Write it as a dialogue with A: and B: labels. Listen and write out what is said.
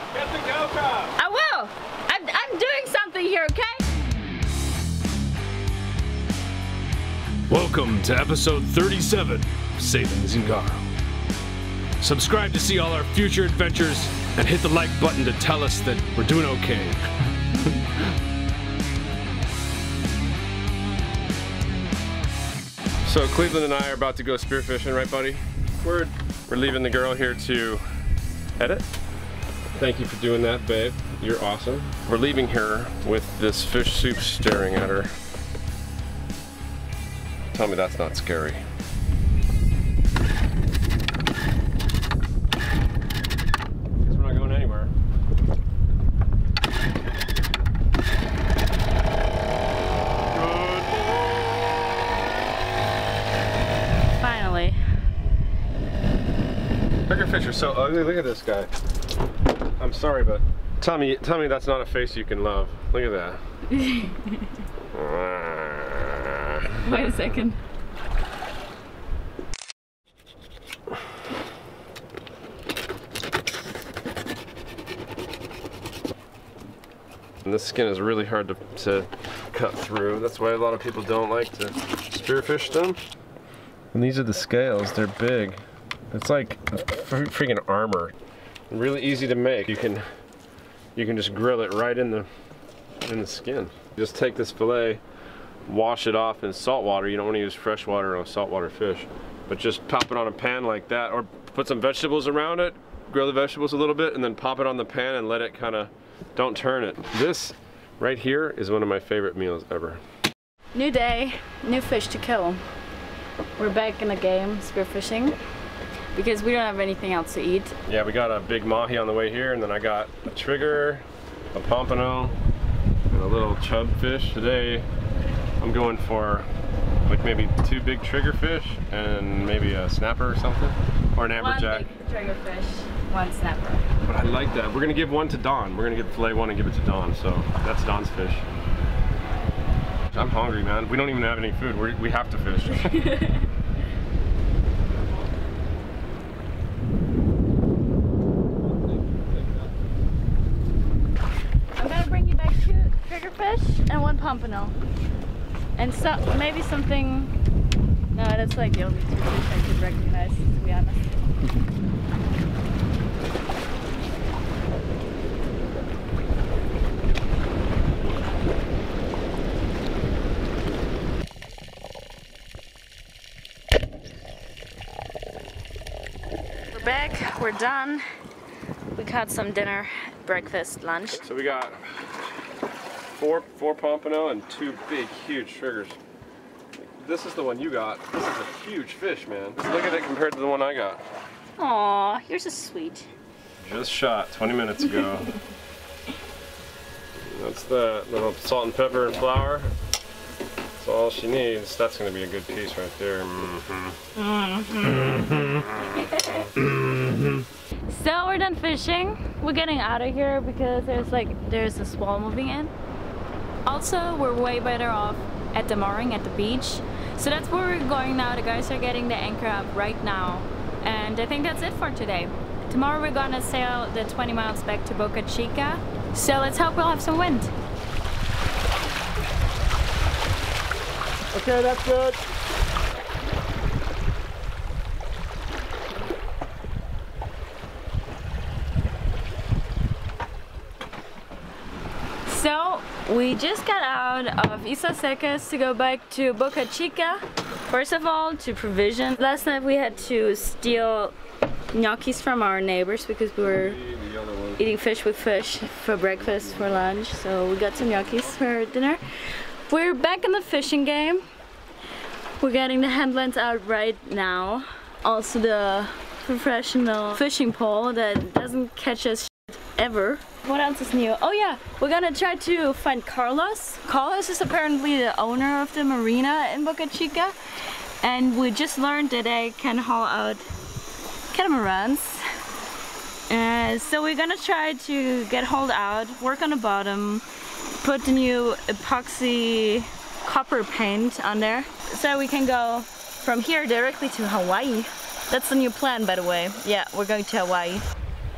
A: Get the GoPro!
B: I will! I'm, I'm doing something here, okay?
C: Welcome to episode 37 of Sailing Zingaro. Subscribe to see all our future adventures and hit the like button to tell us that we're doing okay.
A: So Cleveland and I are about to go spearfishing, right buddy? We're, we're leaving the girl here to edit. Thank you for doing that, babe. You're awesome. We're leaving her with this fish soup staring at her. Tell me that's not scary. Guess we're not going anywhere. Good.
B: Finally.
A: Trigger fish are so ugly. Look at this guy. I'm sorry, but tell me, tell me that's not a face you can love. Look at that.
B: Wait a second.
A: And this skin is really hard to, to cut through. That's why a lot of people don't like to spearfish them. And these are the scales. They're big. It's like freaking armor. Really easy to make. You can you can just grill it right in the in the skin. Just take this fillet, wash it off in salt water. You don't want to use fresh water on a saltwater fish, but just pop it on a pan like that, or put some vegetables around it. Grill the vegetables a little bit, and then pop it on the pan and let it kind of don't turn it. This right here is one of my favorite meals ever.
B: New day, new fish to kill. We're back in the game, spearfishing, because we don't have anything else to eat.
A: Yeah, we got a big mahi on the way here, and then I got a trigger, a pompano, and a little chub fish. Today, I'm going for like maybe two big trigger fish and maybe a snapper or something, or an amberjack.
B: One big triggerfish, one snapper.
A: But I like that. We're gonna give one to Don. We're gonna get fillet one and give it to Don. So that's Don's fish. I'm hungry, man. We don't even have any food. We're, we have to fish.
B: I'm gonna bring you back two triggerfish and one pompano. And so maybe something. No, that's like the only two fish I could recognize, to be honest. We're back, we're done. We caught some dinner, breakfast, lunch.
A: so we got four four pompano and two big huge triggers. This is the one you got. This is a huge fish, man. Look at it compared to the one I got.
B: Aw, you're so sweet.
A: Just shot 20 minutes ago. That's the little salt and pepper and flour. That's all she needs. That's gonna be a good piece right there. Mm-hmm.
B: So we're done fishing. We're getting out of here because there's like there's a squall moving in. Also, we're way better off at the mooring at the beach. So that's where we're going now. The guys are getting the anchor up right now. And I think that's it for today. Tomorrow we're gonna sail the 20 miles back to Boca Chica. So let's hope we'll have some wind.
A: Okay, that's good.
B: So we just got out of Isla Secas to go back to Boca Chica. First of all, to provision. Last night we had to steal gnocchis from our neighbors because we were eating fish with fish for breakfast, for lunch. So we got some gnocchis for dinner. We're back in the fishing game. We're getting the headlands out right now. Also the professional fishing pole that doesn't catch us ever. What else is new? Oh yeah, we're gonna try to find Carlos. Carlos is apparently the owner of the marina in Boca Chica. And we just learned that they can haul out catamarans. Uh, so we're gonna try to get hauled out, work on the bottom, put the new epoxy copper paint on there. So we can go from here directly to Hawaii. That's the new plan, by the way. Yeah, we're going to Hawaii.